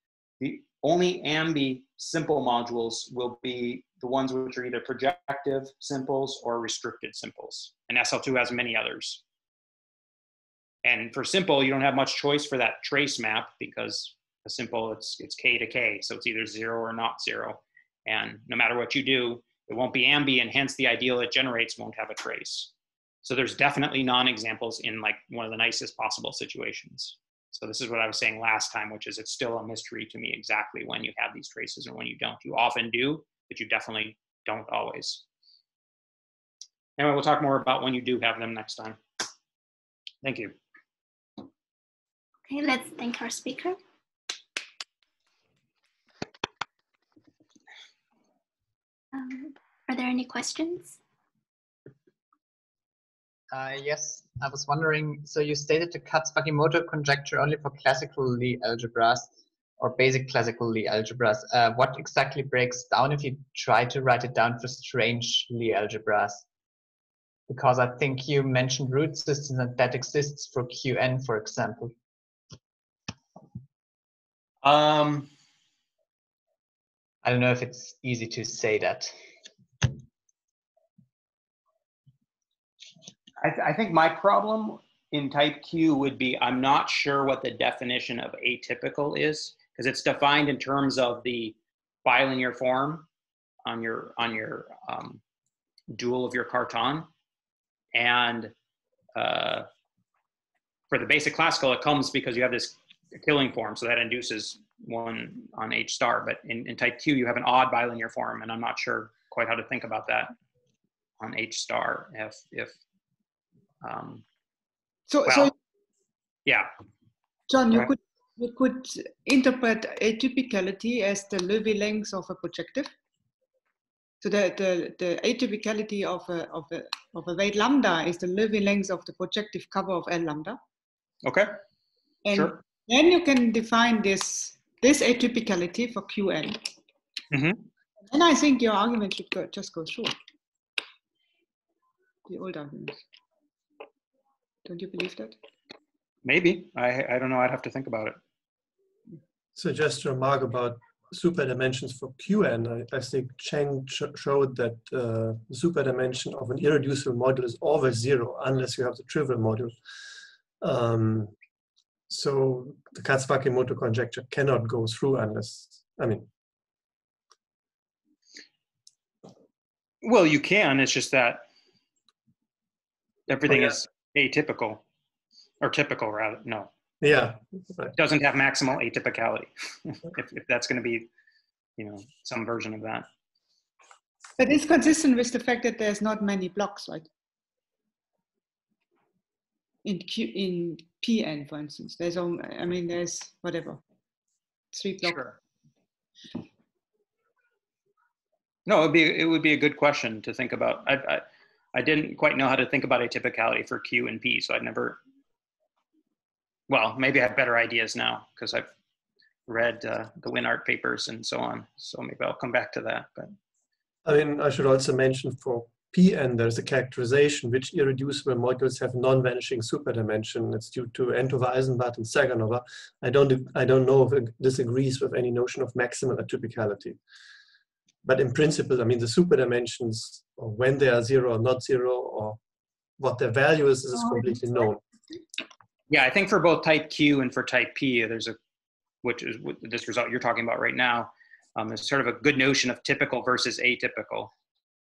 The only AMBI simple modules will be the ones which are either projective simples or restricted simples. And SL2 has many others. And for simple, you don't have much choice for that trace map because a simple, it's, it's K to K. So it's either zero or not zero. And no matter what you do, it won't be AMBI and hence the ideal it generates won't have a trace. So there's definitely non-examples in like one of the nicest possible situations. So this is what I was saying last time, which is it's still a mystery to me exactly when you have these traces and when you don't. You often do, but you definitely don't always. Anyway, we'll talk more about when you do have them next time. Thank you. Okay, let's thank our speaker. Um, are there any questions? Uh, yes, I was wondering, so you stated the Kac-Wakimoto conjecture only for classical Lie algebras or basic classical Lie algebras. Uh, what exactly breaks down if you try to write it down for strange Lie algebras? Because I think you mentioned root systems and that exists for Qn, for example. Um, I don't know if it's easy to say that. I, th- I think my problem in type Q would be I'm not sure what the definition of atypical is because it's defined in terms of the bilinear form on your on your um, dual of your Cartan, and uh, for the basic classical, it comes because you have this Killing form, so that induces one on H star. But in, in type Q, you have an odd bilinear form, and I'm not sure quite how to think about that on H star if if um, So, well, so yeah. John, you Right. could you could interpret atypicality as the Loewy length of a projective. So the, the, the atypicality of a, of a, of a weight lambda is the Loewy length of the projective cover of L lambda. Okay. And Sure. then you can define this, this atypicality for Qn. Mm-hmm. And I think your argument should go, just go through. The old argument. Don't you believe that? Maybe. I I don't know. I'd have to think about it. So just a remark about super dimensions for Qn. I, I think Cheng sh showed that uh, the super dimension of an irreducible module is always zero unless you have the trivial module. Um, so the Kac-Wakimoto conjecture cannot go through unless, I mean, Well, you can. It's just that everything yeah. is atypical, or typical rather. No, yeah, it doesn't have maximal atypicality. if if that's going to be, you know, some version of that. But it's consistent with the fact that there's not many blocks, right? In Q, in PN, for instance, there's only, I mean, there's whatever, three blocks. Sure. No, it'd be it would be a good question to think about. I, I I didn't quite know how to think about atypicality for Q and P, so I'd never. Well, maybe I have better ideas now because I've read uh, the WinArt papers and so on. So maybe I'll come back to that. But I mean, I should also mention for Pn, there's a characterization which irreducible modules have non-vanishing superdimension. It's due to Entova, Aizenbud, and Serganova. I don't, I don't know if it disagrees with any notion of maximal atypicality. But in principle, I mean, the superdimensions, or when they are zero or not zero, or what their value is, is completely known. yeah, I think for both Type Q and for Type P, there's a which is this result you're talking about right now. Um, there's sort of a good notion of typical versus atypical,